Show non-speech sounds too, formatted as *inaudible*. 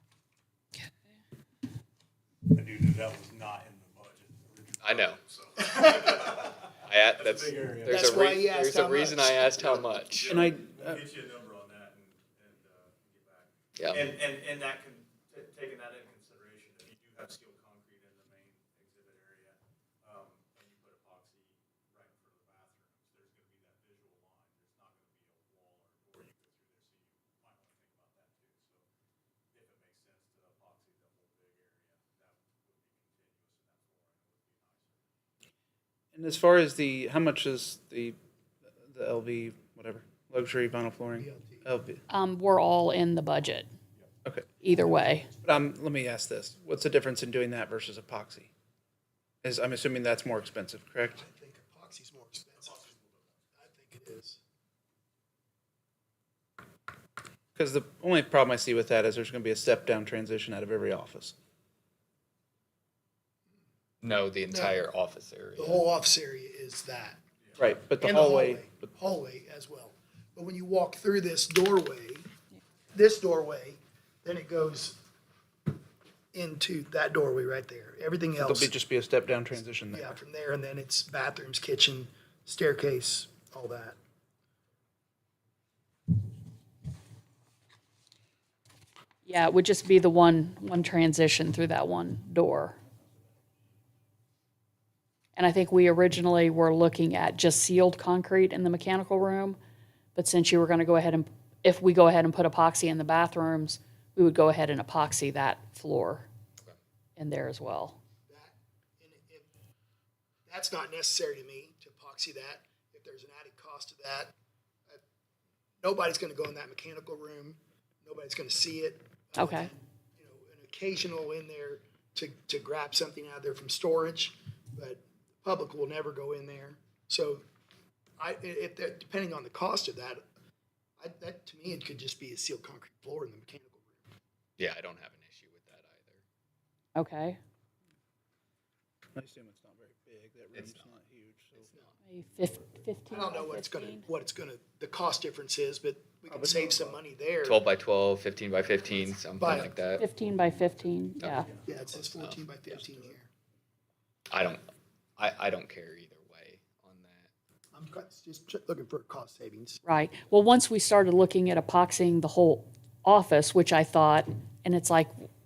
I do know that was not in the budget. originally, I know. so. I, a- that's, big area. there's That's a, why re- he asked there's a how reason much. I asked how *laughs* much. And I, We'll uh, get you a number on that and, and, uh, get back. Yeah. And, and, and that can, t- taking that into consideration, if you do have skilled concrete in the main exhibit area, um, and you put epoxy right in front of the bathrooms, there's gonna be that visual line, there's not gonna be a wall or door you go through there, so you might wanna think about that too, so if it makes sense to epoxy the whole big area, that would be continuous and and that flooring would be nicer. as far as the, how much is the, the LV, whatever, luxury vinyl flooring? LV. Um, we're all in the budget. Okay. Either way. But um, let me ask this, what's the difference in doing that versus epoxy? Is, I'm assuming that's more expensive, correct? I think epoxy's more expensive. I think it is. Because the only problem I see with that is there's going to be a step down transition out of every office. No, the entire office area. The whole office area is that. Right, but the and hallway, but Hallway as well. But when you walk through this doorway, this doorway, then it goes into that doorway right there. Everything there'll else, be, just be a step down transition there. yeah, from there, and then it's bathrooms, kitchen, staircase, all that. Yeah, it would just be the one, one transition through that one door. And I think we originally were looking at just sealed concrete in the mechanical room, but since you were gonna go ahead and, if we go ahead and put epoxy in the bathrooms, we would go ahead and epoxy that floor in there as well. And it- it- That's not necessary to me to epoxy that. If there's an added cost to that, I- nobody's gonna go in that mechanical room. Nobody's gonna see it. other Okay. than, You know, an occasional in there to, to grab something out of there from storage, but the public will never go in there. So I, i- if, that- depending on the cost of that, I, that, to me, it could just be a sealed concrete floor in the mechanical room. Yeah, I don't have an issue with that either. Okay, I assume it's not very big, that room's not huge, so. maybe fif- fifteen I don't know by what it's gonna, 15? what it's gonna, the cost difference is, but we can save some money there. 12 by 12, 15 by 15, something By- like that. Fifteen by fifteen, yeah. Yeah, it says fourteen by fifteen here. I don't, I, I don't care either way on that. I'm cu- just ch- looking for cost savings. Right. Well, once we started looking at epoxying the whole office, which I thought, and it's like,